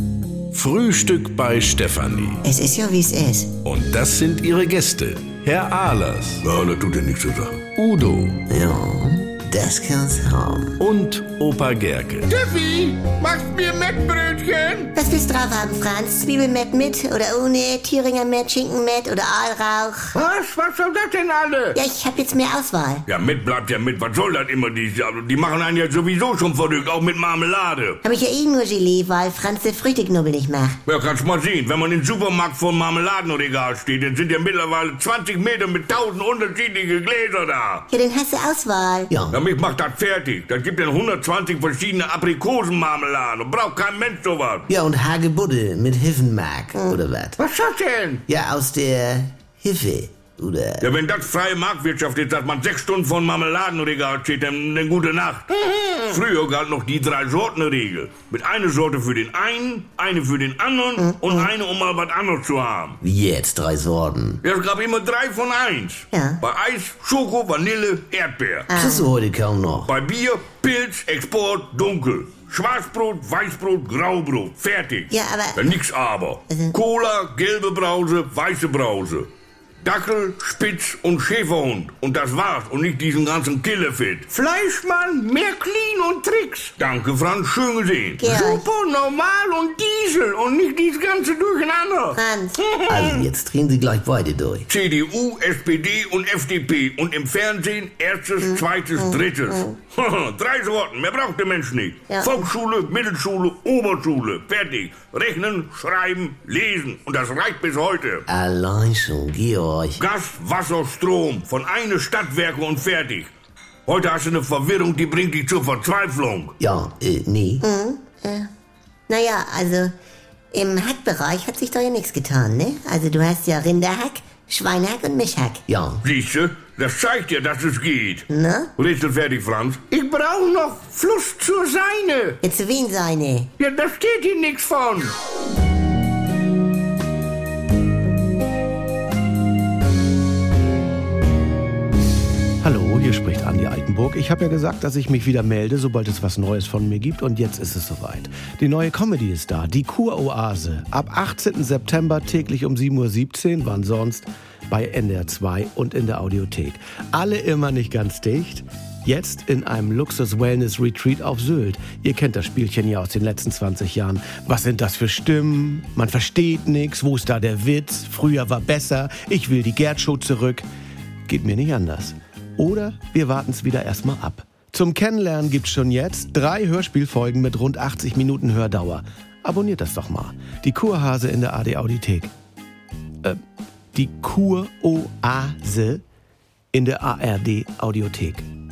Frühstück bei Stefanie. Es ist ja, wie es ist. Und das sind ihre Gäste. Herr Ahlers. Ja, das tut ja nichts zu sagen. Udo Ja, das kann's haben. und Opa Gerke. Tiffy, machst mir Mettbrötchen? Was willst du drauf haben, Franz? Zwiebelmett mit oder ohne, Thüringer Met, Schinkenmett oder Aalrauch? Was? Was soll das denn alle? Ja, ich hab jetzt mehr Auswahl. Ja, mit bleibt ja mit. Was soll das immer? Die, die machen einen ja sowieso schon verrückt, auch mit Marmelade. Hab ich ja eh nur Gelee, weil Franz der Früchteknubbel nicht macht. Ja, kannst mal sehen. Wenn man im Supermarkt vor dem Marmeladenregal steht, dann sind ja mittlerweile 20 Meter mit 1000 unterschiedliche Gläser da. Ja, dann hast du Auswahl. Ja, mich macht das fertig. Das gibt dann 120 verschiedene Aprikosenmarmeladen. Und braucht kein Mensch sowas. Ja, und Hagebudde mit Hiffenmark, oder was? Hm. Was ist das denn? Ja, aus der Hiffe, oder? Ja, wenn das freie Marktwirtschaft ist, dass man sechs Stunden vor dem Marmeladenregal steht, dann, dann gute Nacht. Früher galt noch die Drei-Sorten-Regel. Mit einer Sorte für den einen, eine für den anderen und eine, um mal was anderes zu haben. Wie jetzt, drei Sorten. Ja, es gab immer drei von eins. Ja. Bei Eis, Schoko, Vanille, Erdbeer. Kriegst du heute kaum noch. Bei Bier, Pilz, Export, Dunkel. Schwarzbrot, Weißbrot, Graubrot. Fertig. Ja, aber- Ja, nix aber. Cola, gelbe Brause, weiße Brause. Dackel, Spitz und Schäferhund. Und das war's. Und nicht diesen ganzen Killefit. Fleischmann, mehr Clean und Tricks. Danke, Franz. Schön gesehen. Georg. Super, normal und Diesel. Und nicht dieses ganze Durcheinander. Franz, Hm. Also, jetzt drehen sie gleich beide durch. CDU, SPD und FDP und im Fernsehen erstes, zweites, drittes. Drei Sorten, mehr braucht der Mensch nicht. Ja. Volksschule, Mittelschule, Oberschule, fertig. Rechnen, schreiben, lesen und das reicht bis heute. Allein schon, Georg. Gas, Wasser, Strom, von einer Stadtwerke und fertig. Heute hast du eine Verwirrung, die bringt dich zur Verzweiflung. Ja, äh, nee. Hm. naja, also im Hackbereich hat sich doch ja nichts getan, ne? Also du hast ja Rinderhack, Schweinehack und Mischhack. Ja. Siehst du, das zeigt dir, dass es geht. Ne? Rätsel fertig, Franz. Ich brauche noch Fluss zur Seine. Jetzt zu wen seine? Ja, da steht hier nichts von. Hallo, hier spricht Andi Altenburg. Ich habe ja gesagt, dass ich mich wieder melde, sobald es was Neues von mir gibt. Und jetzt ist es soweit. Die neue Comedy ist da, die Kuroase. Ab 18. September täglich um 7.17 Uhr, wann sonst, bei NDR 2 und in der Audiothek. Alle immer nicht ganz dicht. Jetzt in einem Luxus-Wellness-Retreat auf Sylt. Ihr kennt das Spielchen ja aus den letzten 20 Jahren. Was sind das für Stimmen? Man versteht nichts. Wo ist da der Witz? Früher war besser. Ich will die Gerd-Show zurück. Geht mir nicht anders. Oder wir warten es wieder erstmal ab. Zum Kennenlernen gibt's schon jetzt drei Hörspielfolgen mit rund 80 Minuten Hördauer. Abonniert das doch mal. Die Kurhase in der AD Audiothek. Äh, die Kuroase in der ARD Audiothek.